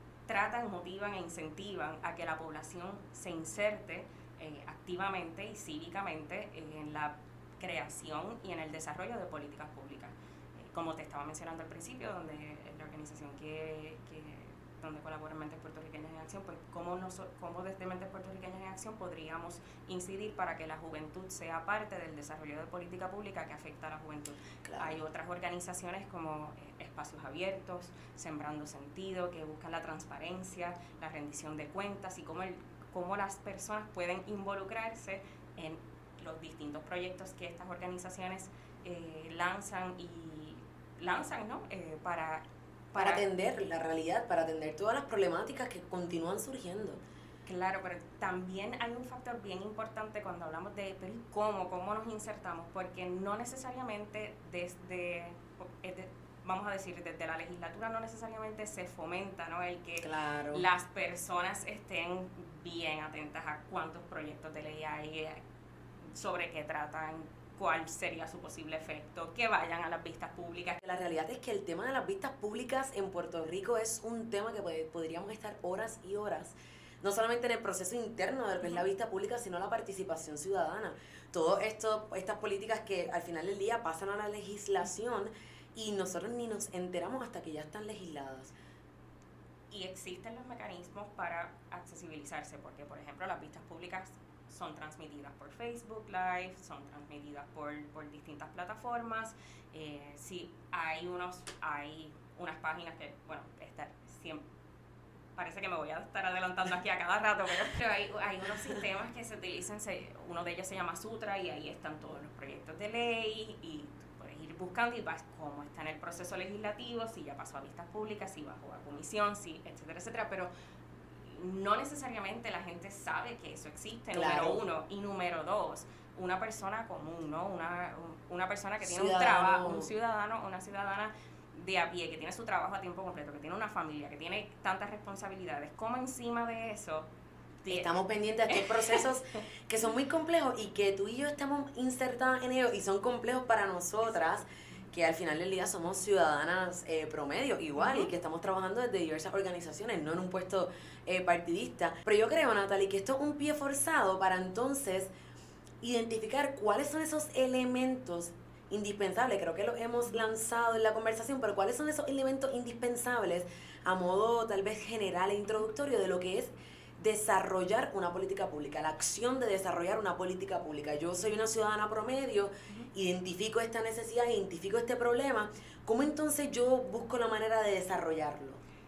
tratan, motivan e incentivan a que la población se inserte eh, activamente y cívicamente en la creación y en el desarrollo de políticas públicas. Eh, como te estaba mencionando al principio, donde la organización que, que donde colaboran Mentes Puertorriqueñas en Acción, pues cómo, cómo desde Mentes Puertorriqueñas en Acción podríamos incidir para que la juventud sea parte del desarrollo de política pública que afecta a la juventud. Hay otras organizaciones como eh, Espacios Abiertos, Sembrando Sentido, que buscan la transparencia, la rendición de cuentas y cómo, el, cómo las personas pueden involucrarse en los distintos proyectos que estas organizaciones eh, lanzan y lanzan ¿no? Eh, para para atender la realidad, para atender todas las problemáticas que continúan surgiendo. Claro, pero también hay un factor bien importante cuando hablamos de cómo, cómo nos insertamos, porque no necesariamente desde, vamos a decir, desde la legislatura no necesariamente se fomenta ¿no? el que las personas estén bien atentas a cuántos proyectos de ley hay, eh, sobre qué tratan, cuál sería su posible efecto, que vayan a las vistas públicas. La realidad es que el tema de las vistas públicas en Puerto Rico es un tema que podríamos estar horas y horas, no solamente en el proceso interno de lo que es la vista pública, sino la participación ciudadana. Todo esto, estas políticas que al final del día pasan a la legislación y nosotros ni nos enteramos hasta que ya están legisladas y existen los mecanismos para accesibilizarse, porque por ejemplo las vistas públicas son transmitidas por Facebook Live, son transmitidas por, por distintas plataformas. Eh, sí, hay unos, hay unas páginas que, bueno, estar siempre parece que me voy a estar adelantando aquí a cada rato, pero hay, hay unos sistemas que se utilizan, uno de ellos se llama Sutra y ahí están todos los proyectos de ley y puedes ir buscando y vas cómo está en el proceso legislativo, si ya pasó a vistas públicas, si bajó a comisión, si, etcétera, etcétera, pero no necesariamente la gente sabe que eso existe, número uno. Y número dos, una persona común, ¿no? Una, una persona que tiene un trabajo, un ciudadano, una ciudadana de a pie, que tiene su trabajo a tiempo completo, que tiene una familia, que tiene tantas responsabilidades, como encima de eso... Estamos pendientes de estos procesos que son muy complejos y que tú y yo estamos insertados en ellos y son complejos para nosotras que al final del día somos ciudadanas eh, promedio igual y que estamos trabajando desde diversas organizaciones, no en un puesto eh, partidista. Pero yo creo, Natalie, que esto es un pie forzado para entonces identificar cuáles son esos elementos indispensables, creo que lo hemos lanzado en la conversación, pero cuáles son esos elementos indispensables a modo tal vez general e introductorio de lo que es desarrollar una política pública, la acción de desarrollar una política pública. Yo soy una ciudadana promedio, identifico esta necesidad, identifico este problema, ¿cómo entonces yo busco la manera de desarrollarlo?